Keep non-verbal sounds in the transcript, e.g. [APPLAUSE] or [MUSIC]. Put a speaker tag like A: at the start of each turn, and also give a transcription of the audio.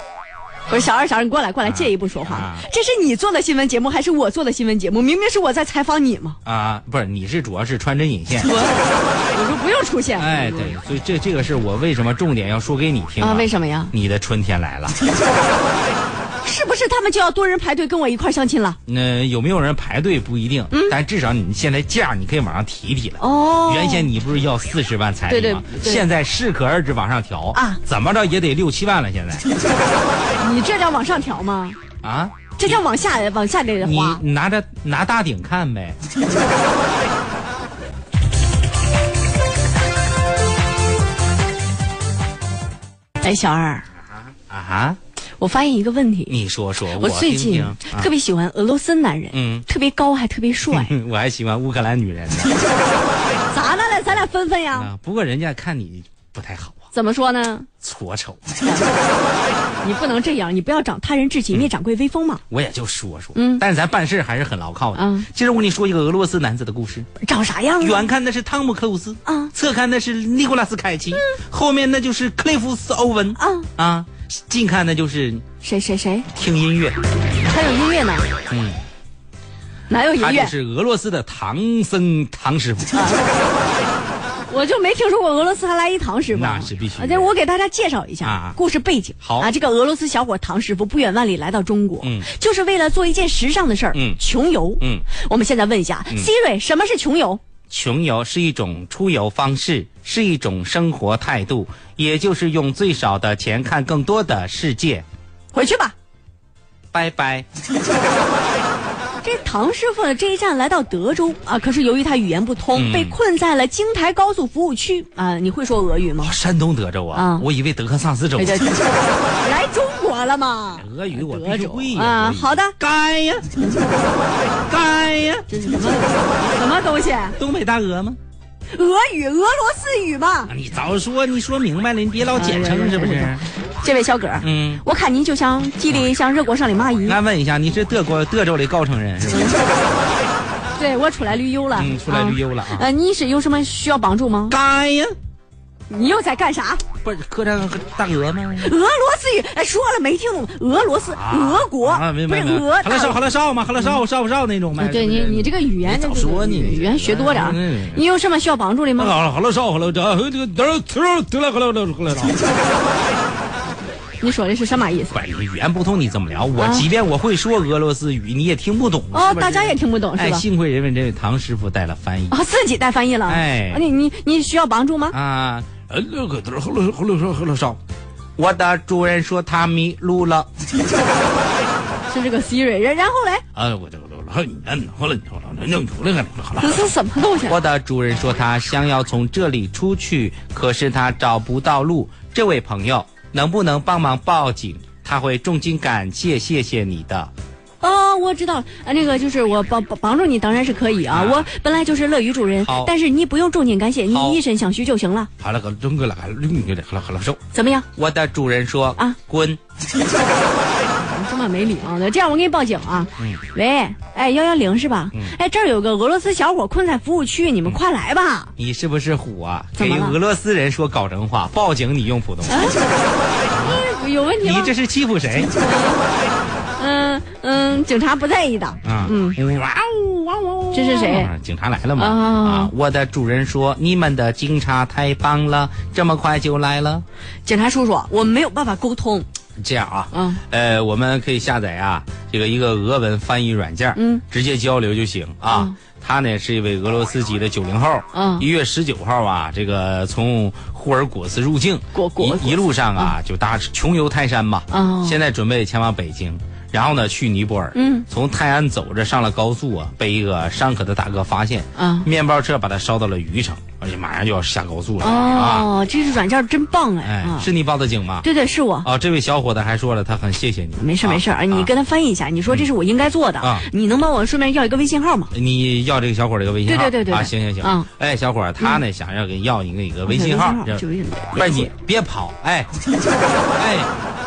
A: 不是小二，小二，你过来，过来，借一步说话。
B: 啊
A: 这是你做的新闻节目，还是我做的新闻节目？明明是我在采访你嘛。
B: 啊，不是，你是主要是穿针
A: [LAUGHS]
B: 引线，
A: 我说不用出现。
B: 哎，对，所以这这个是我为什么重点要说给你听
A: 啊，为什么呀？
B: 你的春天
A: [LAUGHS]
B: 来了，
A: 是不是他们就要多人排队跟我一块儿相亲了？
B: 那、有没有人排队不一定，但至少你现在价你可以往上提一提了。
A: 嗯哦，
B: 原先你不是要四十万彩
A: 对
B: 礼
A: 对
B: 吗？
A: 对
B: 现在适可而止往上调
A: 啊
B: 怎么着也得六七万了，现在
A: 你这叫往上调吗？
B: 啊。
A: 这叫往下往下给人
B: 你
A: 花。
B: 你拿着拿大顶看呗。
A: 哎，小二，
B: 啊，
A: 我发现一个问题，
B: 你说说，
A: 我最
B: 听
A: 近
B: 听啊
A: 特别喜欢俄罗斯男人，
B: 嗯。
A: 特别高还特别帅
B: 嗯 [LAUGHS] 我还喜欢乌克兰女人呢，
A: 咋的了？咱俩分分呀？
B: 啊不过人家看你不太好啊，
A: 怎么说呢？
B: 矬丑。
A: 你不能这样，你不要长他人志气，
B: 嗯
A: 灭掌柜威风嘛。
B: 我也就说说，
A: 嗯
B: 但是咱办事还是很牢靠的。
A: 嗯
B: 今儿我跟你说一个俄罗斯男子的故事，
A: 长啥样啊？
B: 远看那是汤姆·克鲁斯，
A: 嗯
B: 侧看那是尼古拉斯·凯奇，后面那就是克利夫斯·欧文，
A: 嗯
B: 啊，近看那就是
A: 谁谁谁？
B: 听音乐，
A: 还有音乐呢？
B: 嗯，
A: 哪有音
B: 他就
A: 乐？嗯
B: 是俄罗斯的唐僧唐师傅。
A: 我就没听说过俄罗斯还来一唐师傅。
B: 那是必须的
A: 啊就是我给大家介绍一下
B: 啊
A: 故事背景。
B: 好
A: 啊，这个俄罗斯小伙唐师傅不远万里来到中国，
B: 嗯
A: 就是为了做一件时尚的事儿，
B: 嗯
A: 穷游。
B: 嗯，
A: 我们现在问一下 Siri，什么是穷游？
B: 穷游是一种出游方式，是一种生活态度，也就是用最少的钱看更多的世界。
A: 回去吧。
B: 拜拜。
A: 这唐师傅呢，这一站来到德州啊，可是由于他语言不通，
B: 嗯
A: 被困在了京台高速服务区啊。你会说俄语吗
B: [LAUGHS] 哦，？山东德州啊，
A: 啊
B: 我以为德克萨斯州。
A: 哎这来中国了吗？
B: 俄语我
A: 德
B: 必须
A: 州
B: 会呀
A: 啊
B: 俄语
A: 好的
B: 该呀， [LAUGHS] 该呀，
A: 这是什么什么东西？
B: 东北大鹅吗？
A: 俄语、俄罗斯语嘛
B: 啊。你早说，你说明白了，你别老简称是不
A: 哎
B: 是？
A: 这位小葛，
B: 嗯，
A: 我看您就像地里像热锅上的蚂蚁，
B: 那问一下，你是德国德州的高城人是不是？
A: 对我出来旅游了，
B: 嗯，出来旅
A: 游。
B: 游了啊。
A: 呃，你是有什么需要帮助吗？
B: 该呀，
A: 你又在干啥？
B: 不是客栈大鹅吗？
A: 俄罗斯语，哎，说了没听懂？俄罗斯、俄国
B: 啊，明
A: 不
B: 白
A: 是
B: 明白
A: 俄
B: 好了
A: 大
B: 少好了少嘛，好了少少不少那种呗。
A: 啊对
B: 哎是不
A: 你，
B: 是
A: 你这个语言
B: 你
A: 的
B: 早
A: 这个
B: 说你
A: 语言学多点儿
B: 嗯嗯嗯。
A: 你有什么需要帮助的
B: 那
A: 吗？
B: 好了好了少好了少，这个得了得了得了得了得了得了得了。
A: 你说的是什么意思？
B: 不是语言不通你怎么聊？我
A: 啊
B: 即便我会说俄罗斯语，你也听不懂。
A: 哦
B: 是，不是
A: 大家也听不懂是
B: 哎，
A: 吧？
B: 幸亏人们这位唐师傅带了翻译
A: 啊，自己带翻译了。
B: 哎
A: 啊你你你需要帮助吗？
B: 啊。呃，那个得了好了好了少好了少。我的主人说他迷路了。
A: 是这个 Siri，然然后嘞，
B: 啊，我这个我好你嗯，好了好了，弄出来了好了
A: 这。是什么东西？
B: 啊
A: 啊
B: 我的主人说他想要从这里出去，可是他找不到路。这位朋友，能不能帮忙报警？他会重金感谢谢谢你的。
A: 哦，我知道了，啊，那个就是我帮帮帮助你，当然是可以啊。
B: 啊
A: 我本来就是乐于助人
B: 好，
A: 但是你不用重金感谢，
B: 好
A: 你一身想虚就行了，
B: 好了，个中国了，中国了，好了好了收。
A: 怎么样？
B: 我的主人说
A: 啊，
B: 滚。
A: 这么没礼貌的，这样我给你报警啊！
B: 嗯
A: 喂，哎，幺幺零是吧？哎，这儿有个俄罗斯小伙困在服务区，
B: 嗯
A: 你们快来吧！
B: 你是不是虎啊？
A: 怎
B: 给
A: 么了
B: 俄罗斯人说搞人话，报警你用普通话，
A: 嗯 [LAUGHS] 有问题
B: 你
A: 吗？
B: 这是欺负谁？
A: 嗯嗯，警察不在意的。
B: 啊，
A: [LAUGHS] 嗯，
B: 哇哦哇哦！
A: 这是谁？
B: 警察来了吗？
A: 啊
B: 啊，我的主人说你们的警察太棒了，这么快就来了。
A: 警察叔叔，我没有办法沟通。
B: 这样啊，
A: 嗯，
B: 呃，我们可以下载啊，这个一个俄文翻译软件，
A: 嗯，
B: 直接交流就行啊。他呢是一位俄罗斯籍的九零后，
A: 嗯
B: 一月十九号啊，这个从霍尔果斯入境，
A: 果果嗯
B: 一一路上啊就搭穷游泰山嘛，
A: 哦
B: 现在准备前往北京。然后呢去尼泊尔，
A: 嗯，
B: 从泰安走着上了高速啊，被一个尚可的大哥发现，
A: 啊
B: 面包车把他捎到了虞城，而且马上就要下高速了、啊，
A: 哦，这是软件真棒哎！
B: 哎，
A: 啊，
B: 是你报的警吗？
A: 对对，是我。
B: 啊，这位小伙子还说了，他很谢谢你，
A: 没事
B: 啊
A: 没事，
B: 啊
A: 哎你跟他翻译一下，你说这是我应该做的，
B: 啊
A: 你能帮我顺便要一个微信号吗？
B: 你要这个小伙儿这个微信号，
A: 对对对对对
B: 啊，行行行，
A: 嗯
B: 哎，小伙儿他呢、想要给你要一个一个微信号，
A: 微信
B: 这
A: 就微信
B: 不是你别跑，哎，哎，